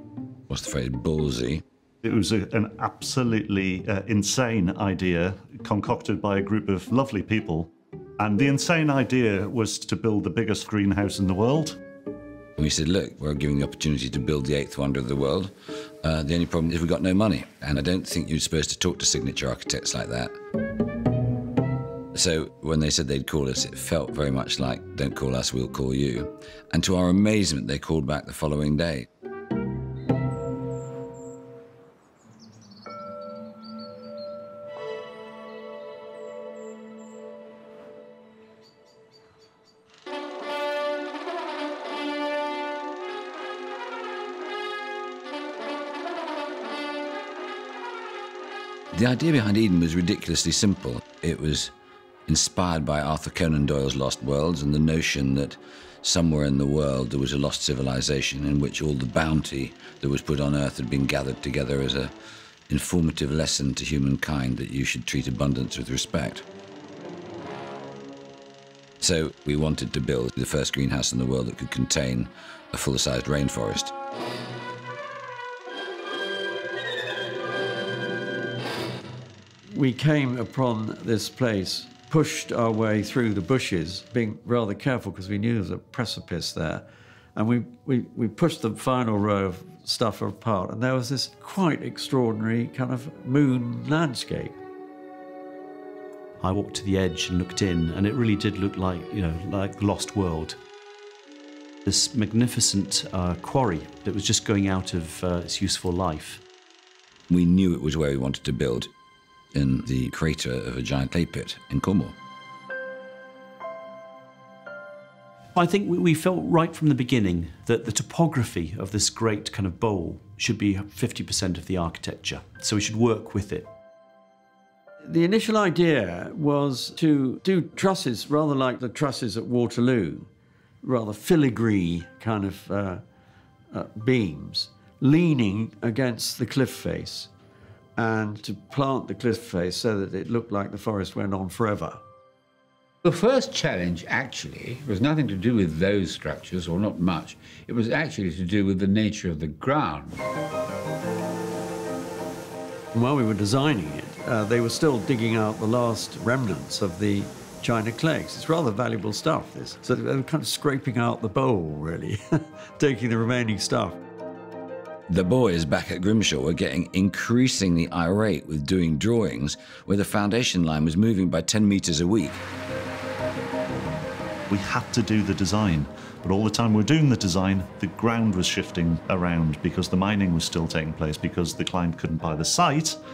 what's the phrase, ballsy. It was a, an absolutely uh, insane idea concocted by a group of lovely people. And the insane idea was to build the biggest greenhouse in the world. And we said, look, we're giving the opportunity to build the eighth wonder of the world. Uh, the only problem is we've got no money. And I don't think you're supposed to talk to signature architects like that. So when they said they'd call us, it felt very much like, don't call us, we'll call you. And to our amazement, they called back the following day. The idea behind Eden was ridiculously simple. It was inspired by Arthur Conan Doyle's Lost Worlds and the notion that somewhere in the world there was a lost civilization in which all the bounty that was put on earth had been gathered together as a informative lesson to humankind that you should treat abundance with respect. So we wanted to build the first greenhouse in the world that could contain a full-sized rainforest. we came upon this place, pushed our way through the bushes, being rather careful because we knew there was a precipice there. And we, we, we pushed the final row of stuff apart, and there was this quite extraordinary kind of moon landscape. I walked to the edge and looked in, and it really did look like, you know, like the lost world. This magnificent uh, quarry that was just going out of uh, its useful life. We knew it was where we wanted to build in the crater of a giant clay pit in Cornwall. I think we felt right from the beginning that the topography of this great kind of bowl should be 50% of the architecture, so we should work with it. The initial idea was to do trusses rather like the trusses at Waterloo, rather filigree kind of uh, uh, beams, leaning against the cliff face and to plant the cliff face so that it looked like the forest went on forever. The first challenge actually was nothing to do with those structures, or not much. It was actually to do with the nature of the ground. And while we were designing it, uh, they were still digging out the last remnants of the china clays. It's rather valuable stuff, this. So they were kind of scraping out the bowl, really, taking the remaining stuff. The boys back at Grimshaw were getting increasingly irate with doing drawings where the foundation line was moving by 10 metres a week. We had to do the design, but all the time we were doing the design, the ground was shifting around because the mining was still taking place because the client couldn't buy the site